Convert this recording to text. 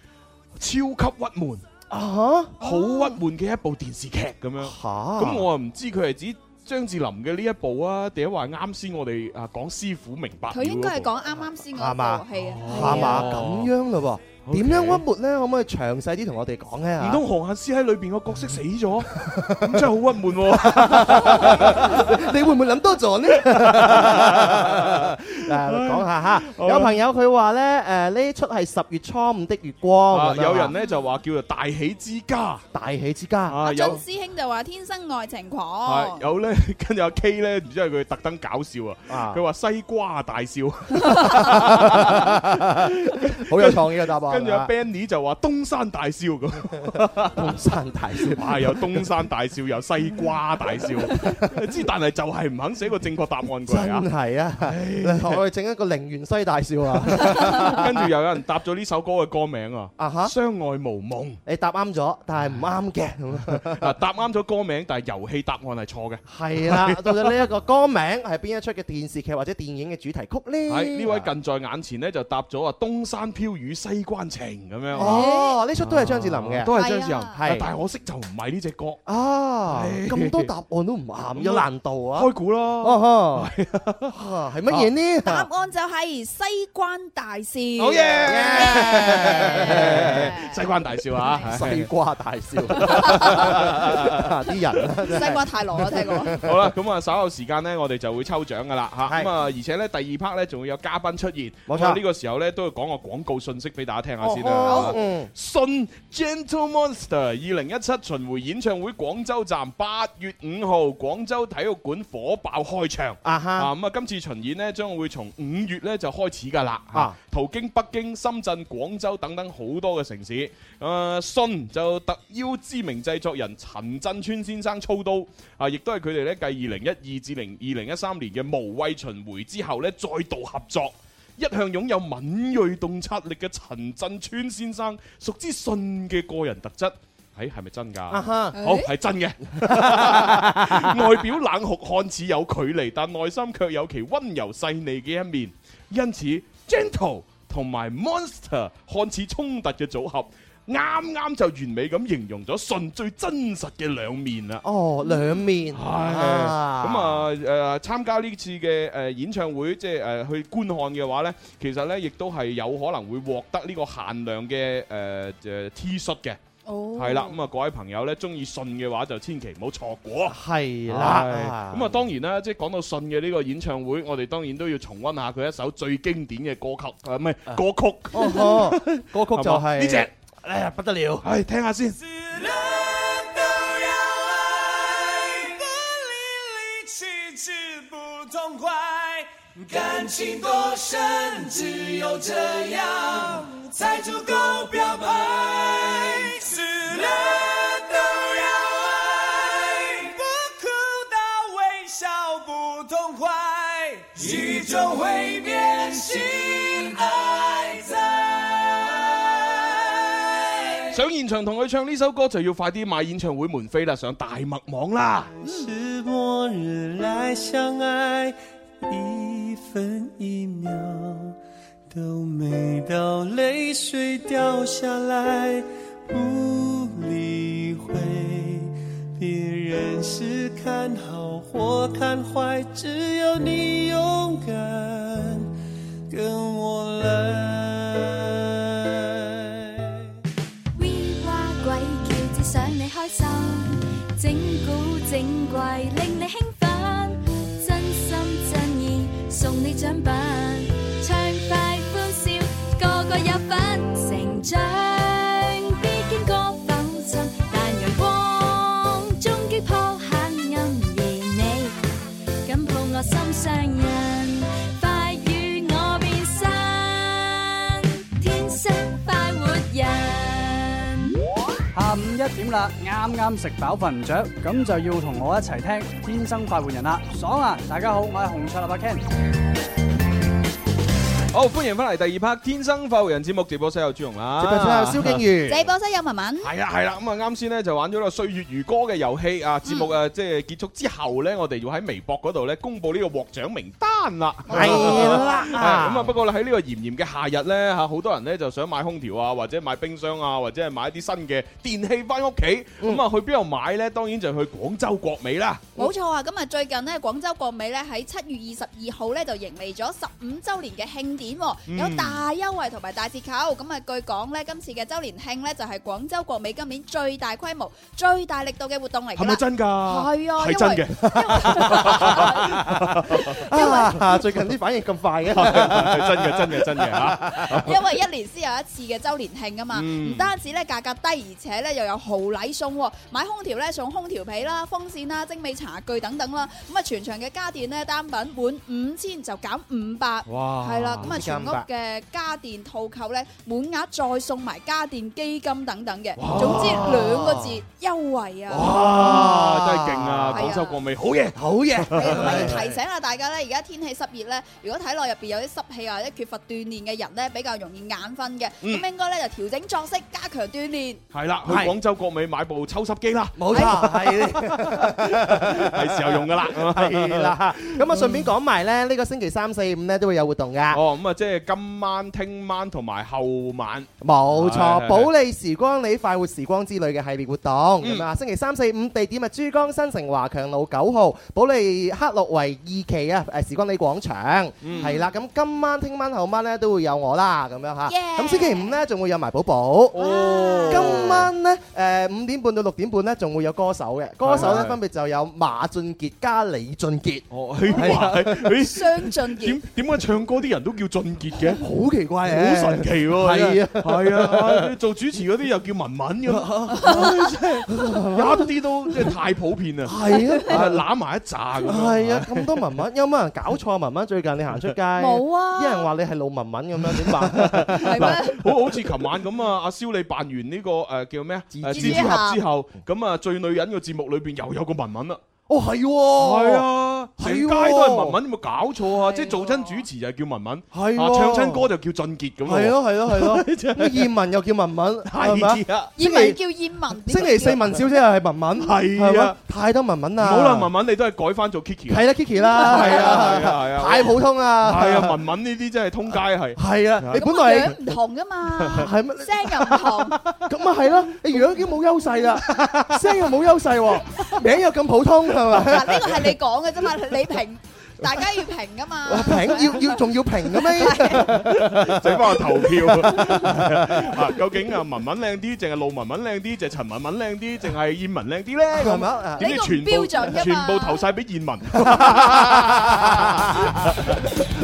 超級鬱悶，啊好鬱悶嘅一部電視劇咁樣。嚇！咁我啊唔知佢係指張智霖嘅呢一部啊，定係話啱先我哋啊講師傅明白了嗰佢部應該係講啱啱先啱嗰啊部戲啊，係嘛哦咁樣嘞喎，點樣屈沒咧？可唔可以詳細啲同我哋講咧？唔通何雁詩喺裏邊個角色死 咗，咁真係好鬱悶喎！你會唔會諗多 咗呢？啊嗱，講下嚇，有朋友佢話咧，誒呢出係十月初五的月啊光，有人咧就話叫做大喜之家大喜之家，啊，俊有師兄就話天生愛情啊狂，有咧， 跟住阿 K 咧，唔知係佢特登搞笑啊，啊佢話西瓜大笑， 好有創意嘅答案。啊跟住阿 Benny 就話東山大笑咁，東山大笑，哇，有東山大笑，有西瓜大笑， 之但係就係唔肯寫個正確答案過嚟啊真！係啊！ 我哋整一個陵園西大笑啊！跟住又有人答咗呢首歌嘅歌名啊， 啊哈相愛無夢你答啱咗，但係唔啱 嘅咁啊，啊，答啱咗歌名，但係遊戲答案係錯嘅。係啦。到底呢一個歌名係邊一出嘅電視劇或者電影嘅主題曲咧？係哎呢位近在眼前咧就答咗啊，東山飄雨西關情咁樣。哦，呢出都係張智霖嘅。啊都係張智霖，係啊係但係可惜就唔係呢只歌，啊，咁多答案都唔啱，有難度啊！開估 Ờ, 啦。哦呵，係乜嘢呢？答案就係西關大笑。好嘢， Yeah 西關大笑啊！西瓜大 笑，啲人西瓜太郎啊，聽過。好啦，咁啊稍後時間呢，我哋就會抽獎噶啦吓，係咁啊而且呢，第二 part 呢，仲會有嘉賓出現，冇錯咁啊呢個時候呢，都要講個廣告信息俾大家聽下啊先啦哦。嗯信 Gentle Monster 二零一七巡迴演唱會廣州站八月五號廣州體育館火爆開場。啊啊哈，咁啊，今次巡演呢，將會從五月呢就開始㗎啦，啊途經北京、深圳、廣州等等好多嘅城市。誒、信就特邀知名製作人陳振川先生操刀，啊，亦都係佢哋呢繼二零一二至零二零一三年嘅無畏巡迴之後呢，再度合作。一向擁有敏鋭洞察力嘅陳振川先生，熟知信嘅個人特質。誒係咪真㗎？啊哈，好係真嘅， 外表冷酷看似有距離，但內心卻有其温柔細膩嘅一面。因此，gentle 同埋 monster 看似衝突嘅組合，啱啱就完美咁形容咗信最真實嘅兩面啦。哦，兩面，係 À. 咁啊！誒、參加呢次嘅誒、演唱會，即係誒、去觀看嘅話咧，其實咧亦都係有可能會獲得呢個限量嘅誒誒 T 恤嘅。哦係啦，咁啊各位朋友咧，中意信嘅話就千祈唔好錯過。係啦係，咁啊，當然啦，即係講到信嘅呢個演唱會，我哋當然都要重温下佢一首最經典嘅歌曲，啊唔係歌曲，哦呵，歌曲就係嘛係呢隻，哎呀不得了，唉，聽下先。感情多深，只有这样才足够表白。死了都要爱，不哭到微笑不痛快，雨中会变心爱在。想現場同佢唱呢首歌，就要快啲買演唱會門飛啦，上大麥網啦。是末日来相爱，一分一秒都美到泪水掉下来，不理会别人是看好或看坏，只有你勇敢跟我来。 We 巴鬼叫，只想你開心，整蠱整怪，令你興奮，真心真意送你獎品，暢快歡笑，個個有份成長，必經過浮沉，但陽光終擊破黑暗，而你。緊抱我心上人，快與我變身，天生快活人。下午一點啦，啱啱食飽瞓唔着，咁就要同我一齊聽《天生快活人》啦，爽啊！大家好，我係紅菜立阿 Ken。好，歡迎翻嚟第二 part《天生快活人》節目直播室有朱容啦，直播室有蕭敬瑜，直播室有文文，係啦係啦，咁啊啱先咧就玩咗個歲月如歌嗯嘅遊戲啊，節目啊即係結束之後咧，我哋要喺微博嗰度咧公佈呢個獲獎名單慳啦。係咁啊！不過咧喺呢個炎炎嘅夏日咧嚇，好多人咧就想買空調啊，或者買冰箱啊，或者係買啲新嘅電器翻屋企。嗯咁啊，去邊度買咧？當然就去廣州國美啦。冇錯啊！咁啊，最近呢，廣州國美呢喺七月二十二號呢就迎嚟咗十五週年嘅慶典喎，嗯有大優惠同埋大折扣。咁啊，據講呢，今次嘅週年慶呢就係廣州國美今年最大規模、最大力度嘅活動嚟係㗎咪啦。真㗎？係啊，係因真為嘅，啊，最近啲反應咁快嘅， 係真嘅，真嘅，真嘅嚇。 因為一年先有一次嘅週年慶啊嘛，嗯唔單止呢價格低，而且呢又有豪禮送喎，買空調呢送空調被啦、風扇啦、精美茶具等等啦。咁啊，全場嘅家電呢單品滿五千就減五百。哇係啦，咁啊呢間全屋嘅家電套購咧，滿額再送埋家電基金等等嘅，哇總之兩個字優惠啊！哇！真係勁啊！係啊廣州國美好嘢。好嘢，係同埋要提醒下大家咧，而家天氣濕熱咧，如果體內入邊有啲濕氣或者缺乏鍛鍊嘅人咧，比較容易眼瞓嘅，嗯咁應該咧就調整作息，加強鍛鍊。係啦，去係廣州國美買部抽濕機啦， 冇錯，係係時候用㗎啦。 係啦。咁啊，順便講埋咧，呢個星期三、四、五咧都會有活動噶。哦，咁啊，即係今晚、聽晚同埋後晚。啊冇係錯，保利時光里快活時光之旅嘅系列活動嗯咁啊，星期三四五地點啊珠江新城華強路九號保利克洛維二期啊，誒時光里廣場嗯係啦。咁今晚、聽晚、後晚咧都會有我啦，咁樣嚇。 Yeah 咁星期五咧仲會有埋寶寶。哦今晚咧誒五點半到六點半咧仲會有歌手嘅，歌手咧係分別就有馬俊傑加李俊傑，哦，嘿啊哇咦雙進點業，點解唱歌啲人都叫俊傑嘅？好奇怪好嘅，神奇喎！係啊真係，係啊，啊做主持嗰啲又叫文文 咁，一啲都即係太普遍啦，係啊啊。揦埋一紮咁樣。係啊，咁多文文，有冇人搞錯啊文文？最近你行出街，冇啊啲人話你係老文文咁樣，點 辦？係咩？好好似琴晚咁啊，阿蕭你扮完呢個誒叫咩啊？蜘誒蛛蜘蛛俠之後，咁啊最女人嘅節目裏邊又有個文文啦。哦，係喎，係，啊，成街係喎都係文文，有冇搞錯係啊？喎即係做親主持就係叫文文，係啊喎，唱親歌就叫俊傑咁係咯，係咯，係咯， 真咁葉文又叫文文，係咪啊係啊，燕文叫燕 文，星期四文小姐又係文文，係啊係咪，太多文文唔啦，好啦，文文你都係改翻做 Kiki 啦。係啦，Kiki 啦，係係啊啊，係啊太普通啦，係啊，文文呢啲真係通街 係。係啊，你咁本個來樣唔同噶嘛，係咩？聲又唔同。咁啊係啦，你樣已經冇優勢 啦，聲又冇優勢喎，名又咁普通係咪？嗱，呢個 係你講嘅啫嘛，你評，大家要評噶嘛。哇評要要仲要評 嘅咩？ 整翻個投票 啊！究竟啊文文靚啲，淨係路文文靚啲，淨係陳文文靚啲，淨係燕文靚啲咧？係咁咪啊？點知全呢個部唔標準㗎嘛全部投晒俾燕文，